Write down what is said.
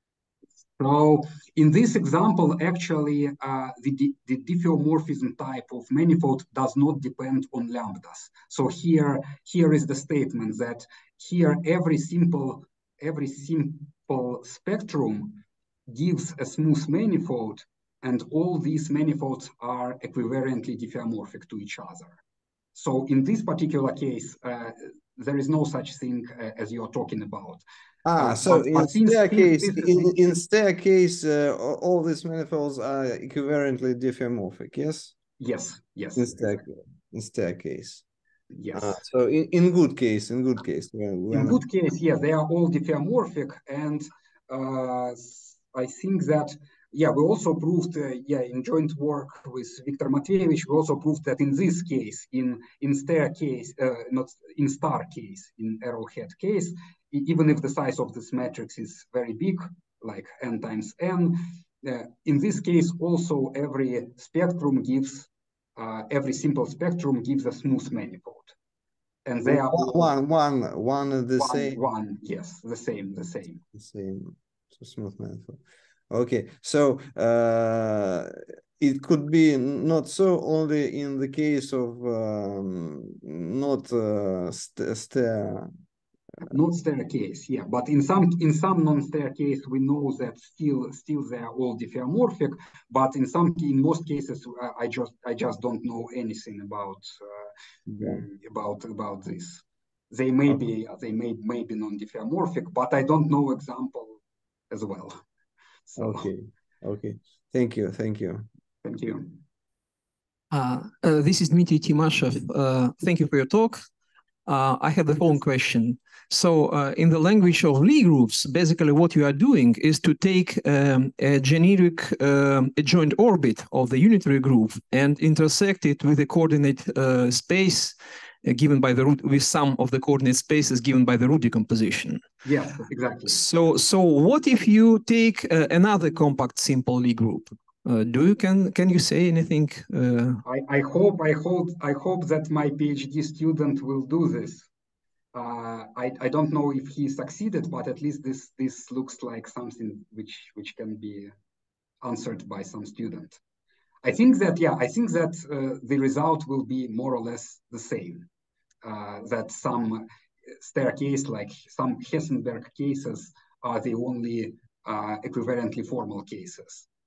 So in this example, actually, uh, the, the diffeomorphism type of manifold does not depend on lambdas. So here, here is the statement that here every simple, every simple spectrum gives a smooth manifold, and all these manifolds are equivalently diffeomorphic to each other. So in this particular case, uh, there is no such thing uh, as you're talking about. Ah, uh, so but, in but staircase, in, in staircase, uh, all these manifolds are equivalently diffeomorphic. Yes. Yes. Yes. In staircase. In staircase. Yes. Uh, so in, in good case, in good case, in good case, yeah, they are all diffeomorphic, and uh, I think that yeah, we also proved, uh, yeah, in joint work with Viktor Matveyevich, we also proved that in this case, in in staircase, uh, not in star case, in arrowhead case, even if the size of this matrix is very big, like n times n, uh, in this case, also every spectrum gives, uh, every simple spectrum gives a smooth manifold. And they are one, one, one the one, same. One, yes, the same, the same. The same, so smooth manifold. Okay, so uh, it could be not so only in the case of um, not uh, st stair not staircase, yeah. But in some in some non-staircase, we know that still still they are all diffeomorphic. But in some in most cases, uh, I just I just don't know anything about uh, yeah. about about this. They may okay. be they may may be non-diffeomorphic, but I don't know example as well. So. Okay. Okay. Thank you. Thank you. Thank you. Uh, uh, this is Dmitry Timashev. Uh, thank you for your talk. Uh, I have the following question. So uh, in the language of Lie groups, basically what you are doing is to take um, a generic um, adjoint orbit of the unitary group and intersect it with a coordinate uh, space given by the root with some of the coordinate spaces given by the root decomposition. Yeah, exactly. So, so what if you take uh, another compact simple Lie group? Uh, do you can can you say anything? Uh... I, I hope I hope I hope that my PhD student will do this. Uh, I, I don't know if he succeeded, but at least this this looks like something which which can be answered by some student. I think that yeah, I think that uh, the result will be more or less the same. Uh, that some staircase, like some Hessenberg cases, are the only uh, equivariantly formal cases.